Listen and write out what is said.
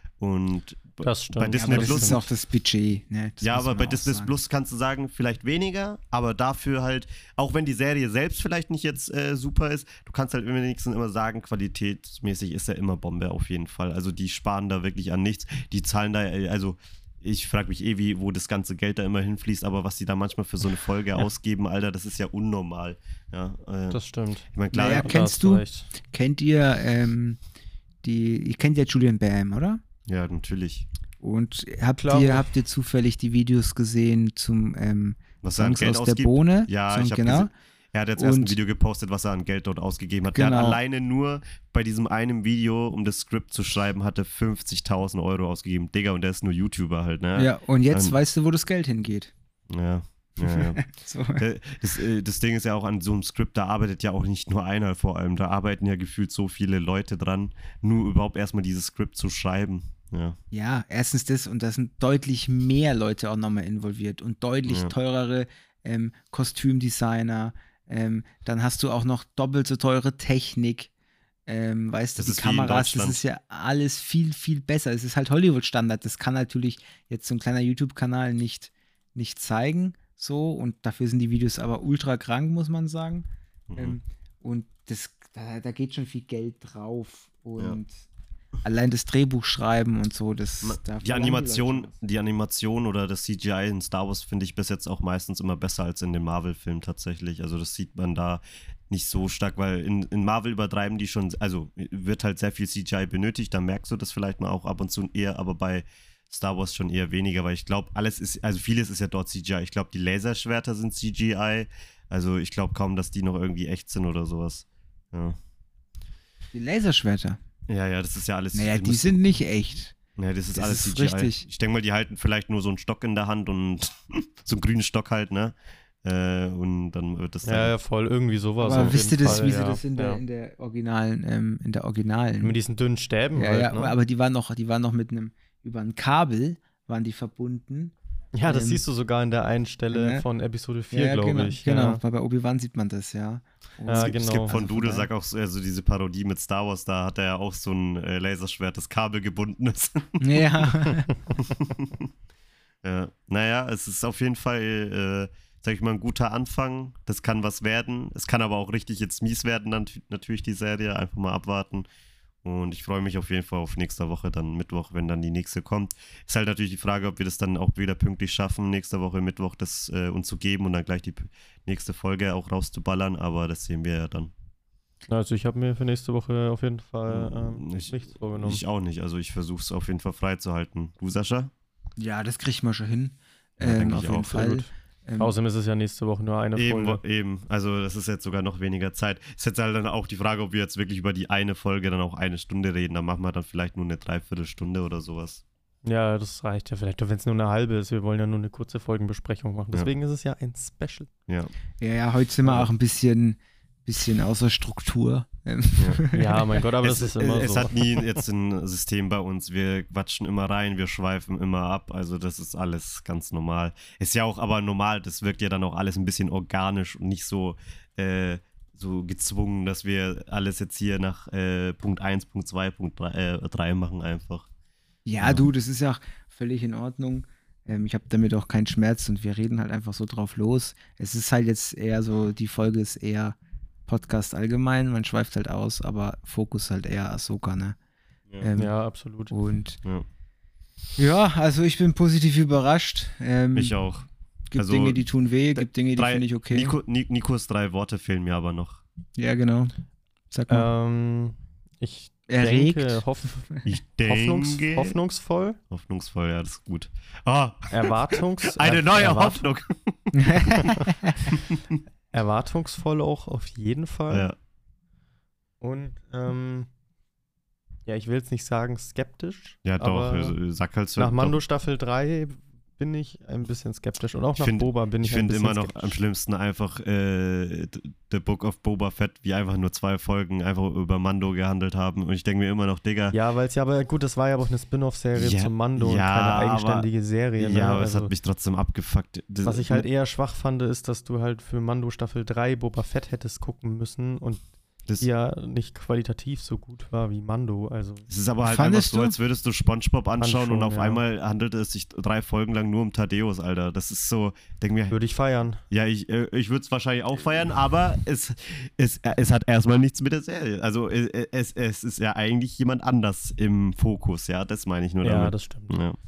Und das stimmt. bei Disney ja, aber Plus. Das ist auch das Budget. Ne? Das ja, aber bei Disney sagen. Plus kannst du sagen, vielleicht weniger, aber dafür halt, auch wenn die Serie selbst vielleicht nicht jetzt äh, super ist, du kannst halt wenigstens immer sagen, qualitätsmäßig ist er immer Bombe auf jeden Fall. Also die sparen da wirklich an nichts. Die zahlen da, äh, also ich frage mich eh, wie, wo das ganze Geld da immer hinfließt, aber was die da manchmal für so eine Folge Ja. ausgeben, Alter, das ist ja unnormal. Ja, äh, Das stimmt. ich meine, klar, Naja, kennst du- recht. Kennt ihr ähm, die, ihr kennt ja Julian Bam, oder? Ja, natürlich. Und habt Klar. ihr, habt ihr zufällig die Videos gesehen zum ähm, Was er Songs Geld aus der ausgibt. Bohne? Ja, Song, ich hab genau. Er hat jetzt erst ein Video gepostet, was er an Geld dort ausgegeben hat. Der Genau. hat alleine nur bei diesem einen Video, um das Skript zu schreiben, hatte 50.000 Euro ausgegeben. Digga, und der ist nur YouTuber halt, ne? Ja, und jetzt Ähm, weißt du, wo das Geld hingeht. Ja. ja, ja. So. Der- Das, äh, das Ding ist ja auch an so einem Skript, da arbeitet ja auch nicht nur einer vor allem, da arbeiten ja gefühlt so viele Leute dran, nur überhaupt erstmal dieses Skript zu schreiben. Ja, Ja, erstens das und da sind deutlich mehr Leute auch nochmal involviert und deutlich Ja. teurere ähm, Kostümdesigner. Ähm, dann hast du auch noch doppelt so teure Technik. Ähm, weißt Das du, die Kameras, das ist ja alles viel, viel besser. Es ist halt Hollywood-Standard. Das kann natürlich jetzt so ein kleiner YouTube-Kanal nicht, nicht zeigen. So, und dafür sind die Videos aber ultra krank, muss man sagen. mhm. Ähm, und das, da, da geht schon viel Geld drauf. Und allein das Drehbuch schreiben und so, das Ma- da die Animation, die Animation oder das CGI in Star Wars finde ich bis jetzt auch meistens immer besser als in den Marvel-Filmen tatsächlich. Also das sieht man da nicht so stark, weil in, in Marvel übertreiben die schon, also wird halt sehr viel CGI benötigt, da merkst du das vielleicht mal auch ab und zu eher, aber bei Star Wars schon eher weniger, weil ich glaube, alles ist, also vieles ist ja dort CGI. Ich glaube, die Laserschwerter sind CGI. Also ich glaube kaum, dass die noch irgendwie echt sind oder sowas. Ja, Die Laserschwerter. Ja, ja das ist ja alles. Naja, die müssen- sind nicht echt. Ja, das ist Das alles ist CGI. richtig. Ich denke mal, die halten vielleicht nur so einen Stock in der Hand und so einen grünen Stock halt, ne? Äh, und dann wird das dann. Ja, ja, voll, irgendwie sowas. Aber wisst ihr das, Fall, wie ja. sie das in der, ja. in der originalen, ähm, in der originalen. Mit diesen dünnen Stäben ja, halt, ja, ne? aber die waren noch, die waren noch mit einem, über ein Kabel waren die verbunden. Ja, das ähm, siehst du sogar in der einen Stelle ne? von Episode 4, ja, glaube genau, ich. Genau, Ja. weil bei Obi-Wan sieht man das, ja. Und Ja, es, gibt, es genau. gibt von Also Dude, von sag auch so, also diese Parodie mit Star Wars, da hat er ja auch so ein äh, Laserschwert, das Kabel gebunden ist. Ja. ja. Naja, es ist auf jeden Fall, äh, sag ich mal, ein guter Anfang. Das kann was werden. Es kann aber auch richtig jetzt mies werden, dann natürlich die Serie. Einfach mal abwarten. Und ich freue mich auf jeden Fall auf nächste Woche, dann Mittwoch, wenn dann die nächste kommt. Ist halt natürlich die Frage, ob wir das dann auch wieder pünktlich schaffen, nächste Woche Mittwoch das äh, uns zu geben und dann gleich die nächste Folge auch rauszuballern, aber das sehen wir ja dann. Also ich habe mir für nächste Woche auf jeden Fall ähm, Ich- nichts vorgenommen. Ich auch nicht, also ich versuche es auf jeden Fall freizuhalten. Du, Sascha? ja, das kriegt man schon hin. Ja, ähm, denke auf ich jeden auch. Sehr Fall. gut. Ähm, Außerdem ist es ja nächste Woche nur eine Eben, Folge. eben. Also das ist jetzt sogar noch weniger Zeit. Ist jetzt halt dann auch die Frage, ob wir jetzt wirklich über die eine Folge dann auch eine Stunde reden. Dann machen wir dann vielleicht nur eine Dreiviertelstunde oder sowas. Ja, das reicht ja vielleicht, wenn es nur eine halbe ist. Wir wollen ja nur eine kurze Folgenbesprechung machen. Ja. Deswegen ist es ja ein Special. Ja. ja, ja, heute sind wir auch ein bisschen, bisschen außer Struktur. Ja, mein Gott, aber es, das ist immer es so. hat nie jetzt ein System bei uns. Wir quatschen immer rein, wir schweifen immer ab. Also das ist alles ganz normal. Ist ja auch aber normal, das wirkt ja dann auch alles ein bisschen organisch und nicht so, äh, so gezwungen, dass wir alles jetzt hier nach äh, Punkt 1, Punkt 2, Punkt 3, äh, 3 machen einfach. Ja, Ja. du, das ist ja auch völlig in Ordnung. Ähm, ich habe damit auch keinen Schmerz und wir reden halt einfach so drauf los. Es ist halt jetzt eher so, die Folge ist eher Podcast allgemein, man schweift halt aus, aber Fokus halt eher Ahsoka, ne? Ähm, ja, absolut. Und Ja. ja, also ich bin positiv überrascht. Ähm, Ich auch. Gibt Also, Dinge, die tun weh, gibt Dinge, die finde ich okay. Nico, Ni- Nikos drei Worte fehlen mir aber noch. Ja, genau. Sag mal. Ähm, ich Erregt. denke, hoff, Ich hoffnungs, denke. hoffnungsvoll, Hoffnungsvoll, ja, das ist gut. Ah, Erwartungs, eine neue erwart- Hoffnung. Erwartungsvoll auch auf jeden Fall. Ja. Und ähm, ja, ich will jetzt nicht sagen skeptisch. Ja, doch, äh, sag halt so. Nach doch. Mando Staffel 3 bin ich ein bisschen skeptisch. Und auch Ich nach find- Boba bin ich, Ich ein finde bisschen immer noch skeptisch. am schlimmsten einfach äh, The Book of Boba Fett, wie einfach nur zwei Folgen einfach über Mando gehandelt haben. Und ich denke mir immer noch, Digga, Ja, weil es ja, aber gut, das war ja auch eine Spin-off-Serie Ja, zum Mando und ja, keine aber- eigenständige Serie. Ne? ja, aber es also, hat mich trotzdem abgefuckt. Das- was ich halt eher schwach fand, ist, dass du halt für Mando Staffel 3 Boba Fett hättest gucken müssen und das, die ja nicht qualitativ so gut war wie Mando. Also Es ist aber halt einfach so, als würdest du Spongebob anschauen schon, und auf ja. einmal handelt es sich drei Folgen lang nur um Thaddeus, Alter. Das ist so, denk mir, würde ich feiern. ja, ich, äh, ich würde es wahrscheinlich auch feiern, aber es, es, äh, es hat erstmal nichts mit der Serie. Also äh, es, es ist ja eigentlich jemand anders im Fokus, ja, das meine ich nur Ja, damit. das stimmt. ja.